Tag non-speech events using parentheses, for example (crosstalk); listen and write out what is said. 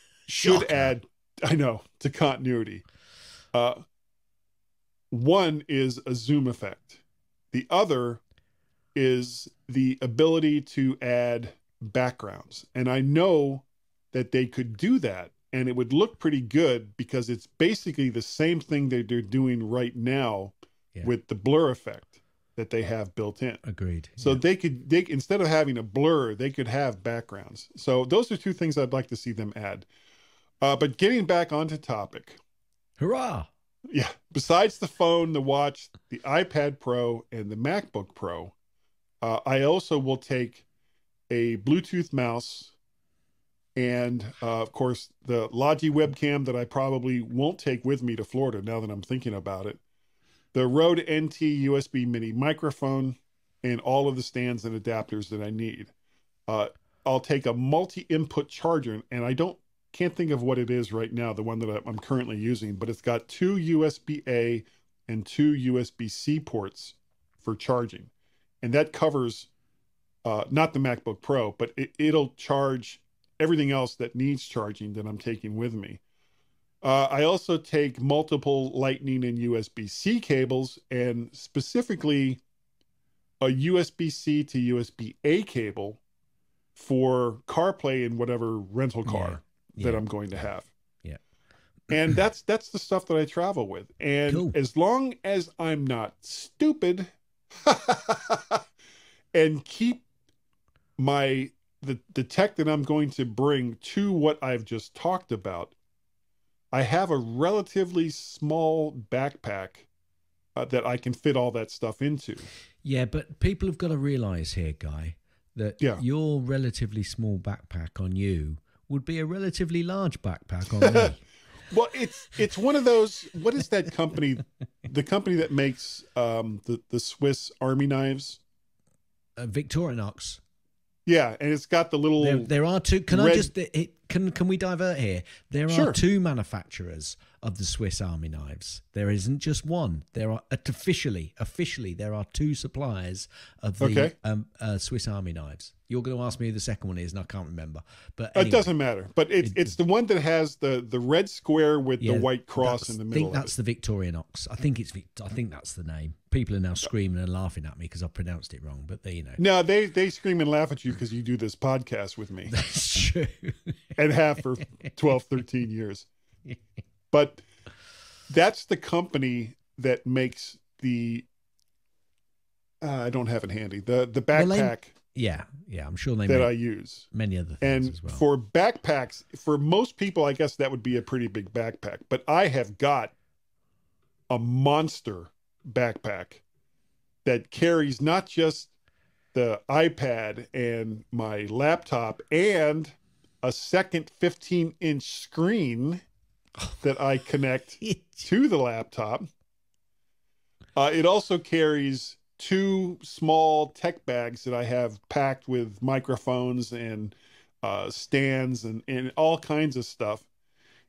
should add I know to continuity. Uh one is a zoom effect. The other is the ability to add backgrounds. And I know that they could do that and it would look pretty good because it's basically the same thing that they're doing right now Yeah. with the blur effect that they have built in. Agreed. So yeah. they could they instead of having a blur, they could have backgrounds. So those are two things I'd like to see them add. Uh, but getting back onto topic, hurrah! Yeah, besides the phone, the watch, the iPad Pro, and the MacBook Pro, uh, I also will take a Bluetooth mouse and, uh, of course, the Logi webcam that I probably won't take with me to Florida now that I'm thinking about it, the Rode NT USB mini microphone, and all of the stands and adapters that I need. Uh, I'll take a multi-input charger, and I don't can't think of what it is right now, the one that I'm currently using, but it's got two USB A and two USB C ports for charging. And that covers uh, not the MacBook Pro, but it, it'll charge everything else that needs charging that I'm taking with me. Uh, I also take multiple Lightning and USB C cables, and specifically a USB C to USB A cable for CarPlay in whatever rental car that yeah. I'm going to have. Yeah. And that's that's the stuff that I travel with. And Cool. as long as I'm not stupid (laughs) and keep my the the tech that I'm going to bring to what I've just talked about, I have a relatively small backpack uh, that I can fit all that stuff into. Yeah, but people have got to realise here, Guy, that Yeah. your relatively small backpack on you would be a relatively large backpack on me. (laughs) Well, it's it's one of those. What is that company? the company that makes um, the the Swiss Army knives. Uh, Victorinox. Yeah, and it's got the little. There, there are two. Can I just it, can can we divert here? There are two manufacturers of the Swiss Army knives. There isn't just one. There are officially officially there are two suppliers of the Okay. um, uh, Swiss Army knives. You're going to ask me who the second one is, and I can't remember. But It doesn't matter, but it's It- it's the one that has the the red square with yeah, the white cross in the I middle. think of that's it. the Victorinox. I think it's I think that's the name. People are now screaming and laughing at me because I pronounced it wrong. But there you know. No, they they scream and laugh at you because you do this podcast with me (laughs) That's true. and have for 12, 13 years. (laughs) But that's the company that makes the. Uh, I don't have it handy. The the Well, backpack yeah, yeah. I'm sure they that I use. many other things And as well. for backpacks, for most people, I guess that would be a pretty big backpack. But I have got a monster backpack that carries not just the iPad and my laptop and a second 15 inch screen (laughs) that I connect (laughs) to the laptop. Uh, it also carries two small tech bags that I have packed with microphones and uh, stands and, and all kinds of stuff.